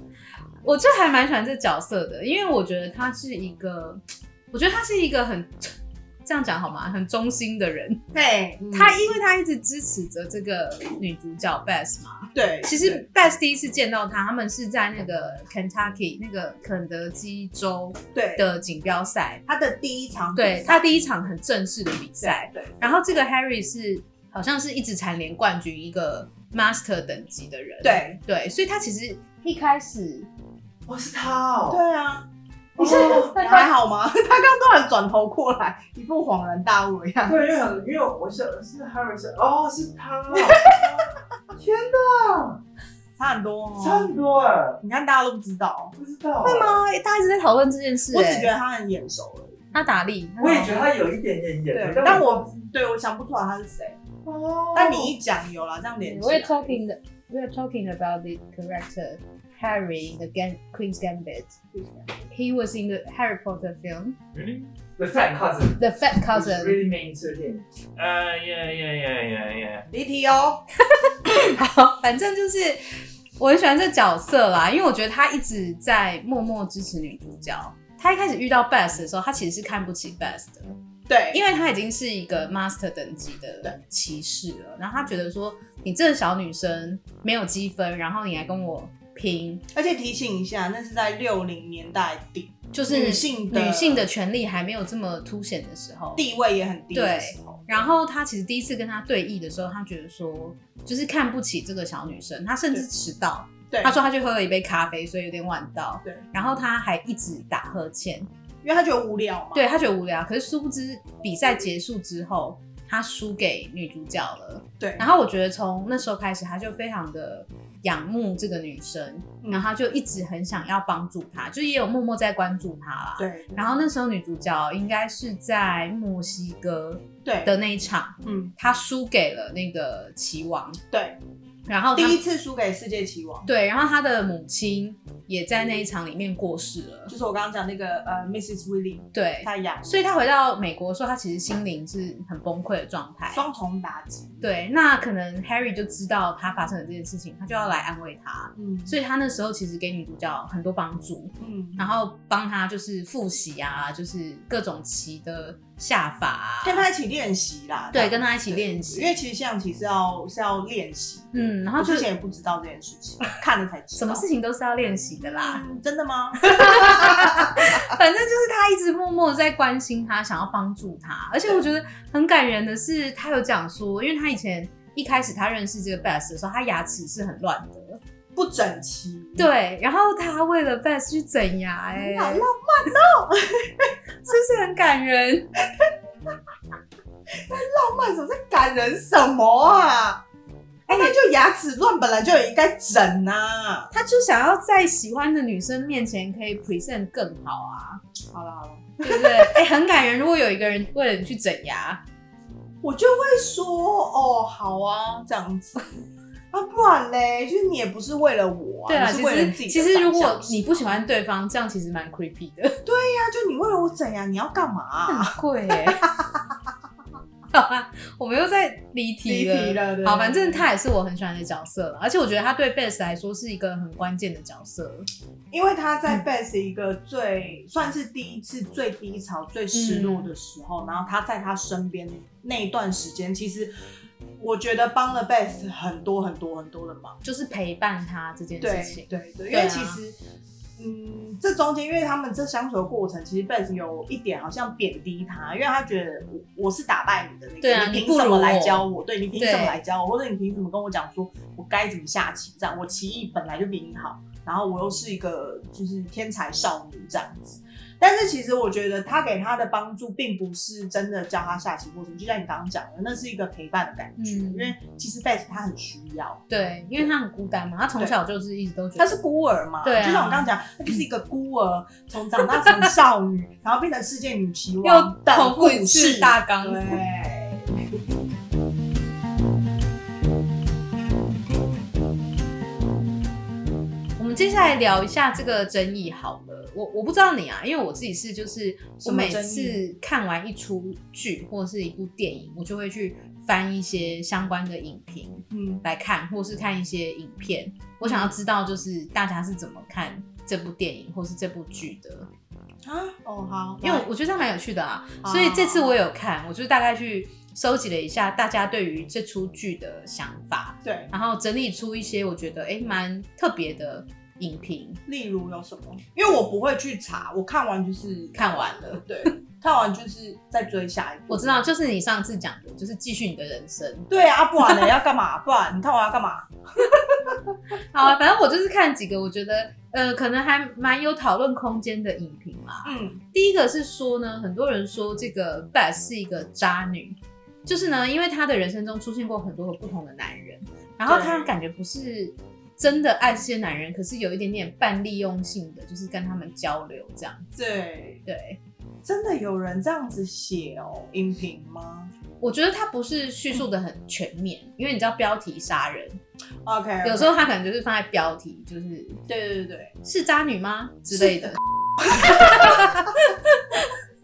我就还蛮喜欢这角色的，因为我觉得他是一个，我觉得他是一个很这样讲好吗？很忠心的人。对，嗯他因为他一直支持着这个女主角 Bess 嘛。 对，其实 Bess 第一次见到他，他们是在那个 Kentucky 那个肯德基州对的锦标赛，他的第一场比赛，对他第一场很正式的比赛。对然后这个 Harry 是好像是一直蝉联冠军一个 Master 等级的人。对对，所以他其实一开始我是他哦，对啊。哦你现在你还好吗？ 他刚刚突然转头过来，一副恍然大悟的样子。对，因为很因为我是是 Harry 是哦是 他哦，天哪，差很多哦。差很多哎，你看大家都不知道，不知道会？吗？大家一直在讨论这件事、我只欸觉得他很眼熟而已。他打力，我也觉得他有一点点眼对熟，，但我对我想不出来他是谁。哦，但你一讲有啦，这样联系。 We're talking the we're talking about the character Harry in the Gan- Queen's Gambit. He was in the Harry Potter film, Really? the fat cousin The Fat was Cousin. really mean to him。 Uh, yeah, yeah, yeah, yeah, yeah. 离题哦。好，反正就是我很喜欢这角色啦，因为我觉得他一直在默默支持女主角。他一开始遇到 Bess 的时候，他其实是看不起 Bess 的，对，因为他已经是一个 master 等级的骑士了。然后他觉得说，你这个小女生没有积分，然后你还跟我拼，而且提醒一下，那是在六零年代底，就是女性的女性的权利还没有这么凸显的时候。地位也很低的对时候。然后他其实第一次跟他对弈的时候，他觉得说就是看不起这个小女生，他甚至迟到。对他说他去喝了一杯咖啡，所以有点晚到。对，然后他还一直打呵欠，因为他觉得无聊嘛。对他觉得无聊。可是殊不知比赛结束之后，他输给女主角了。对，然后我觉得从那时候开始，他就非常的仰慕这个女生，嗯然后他就一直很想要帮助她，就是也有默默在关注她啦。。对然后那时候女主角应该是在墨西哥对的那一场，嗯她输给了那个棋王，对，然后她第一次输给世界棋王，对，然后她的母亲也在那一场里面过世了，就是我刚刚讲那个呃，Mrs. Willie，对，她养所以她回到美国的时候，她其实心灵是很崩溃的状态。双重打击，，对，那可能 Harry 就知道她发生了这件事情，他就要来安慰她。嗯，所以他那时候其实给女主角很多帮助，嗯，然后帮她就是复习啊，就是各种棋的下法啊，跟她一起练习啦，对跟她一起练因为习，其实象棋是要是要练习，嗯，然我后就之前也不知道这件事情，看了才知道。什么事情都是要练习的啦。嗯真 的吗？反正就是他一直默默地在关心她，想要帮助她，而且我觉得很感人的是，他有讲说，因为他以前一开始他认识这个 Bess 的时候，他牙齿是很乱嗯的，不整齐，，对，然后他为了 Bess 去整牙、哎，嗯好浪是不是很感人？漫，慢什么在感人什么啊？哎、那就牙齿乱本来就也应该整啊。他就想要在喜欢的女生面前可以 present 更好啊，好了好了，对不对？ 哎、很感人。如果有一个人为了你去整牙，我就会说哦，好啊，这 样子。啊，不然嘞，就是你也不是为了我啊，对啊，你其是为了自己实的其实如长果相你不喜欢对方，这样其实蛮 creepy 的，对呀、啊就你为了我整牙，你要干嘛啊、 很贵耶、好吧，我们又在离题了。离题了对好，反正他也是我很喜欢的角色了，而且我觉得他对 Bess 来说是一个很关键的角色。因为他在 Bass 一个最、算是第一次最低潮、最失落的时嗯候，然后他在他身边那一段时间，其实我觉得帮了 Bass 很多很多很多的忙。就是陪伴他这件对事情，对对，因对啊为其实。嗯，这中间，因为他们这相处的过程，其实 Bass 有一点好像贬低他，因为他觉得我我是打败你的那个，对啊你你凭不什如么来我教我？对你凭什么对来教我？或者你凭什么跟我讲说我该怎么下棋？这样我棋艺本来就比你好，然后我又是一个就是天才少女这样子。但是其实我觉得他给他的帮助，并不是真的教他下棋或什么，就像你刚刚讲的，那是一个陪伴的感觉。嗯因为其实 Bass 他很需要，对，因为他很孤单嘛，他从对小就是一直都觉得她是孤儿嘛，对啊就像我刚刚讲，她就是一个孤儿，从长大成少女，然后变成世界女棋又王的重故复一次事大纲，对，我们接下来聊一下这个争议好了。我我不知道你啊，因为我自己是就是我什么每争议次看完一出剧或是一部电影，我就会去翻一些相关的影评嗯，来看，或是看一些影片。我想要知道就是大家是怎么看这部电影或是这部剧的，啊，哦好，因为我来我觉得这样蛮有趣的啊。好所以这次我有看，我就大概去收集了一下大家对于这出剧的想法，对，然后整理出一些我觉得诶蛮、特别的影评。例如有什么？因为我不会去查，我看完就是看完了，对，看完就是再追下一部。我知道，就是你上次讲的，就是继续你的人生。对啊，不然呢要干嘛？不然你看完要干嘛？好啊，反正我就是看几个，我觉得呃，可能还蛮有讨论空间的影评啦。嗯，第一个是说呢，很多人说这个 Bess 是一个渣女，就是呢，因为她的人生中出现过很多个不同的男人，然后她对感觉不是真的爱这些男人，可是有一点点半利用性的，就是跟他们交流这样。对，对，真的有人这样子写哦，音频吗我觉得她不是叙述的很全面，因为你知道标题杀人， ？OK，有时候她可能就是放在标题，就是对对对是渣女吗之类的？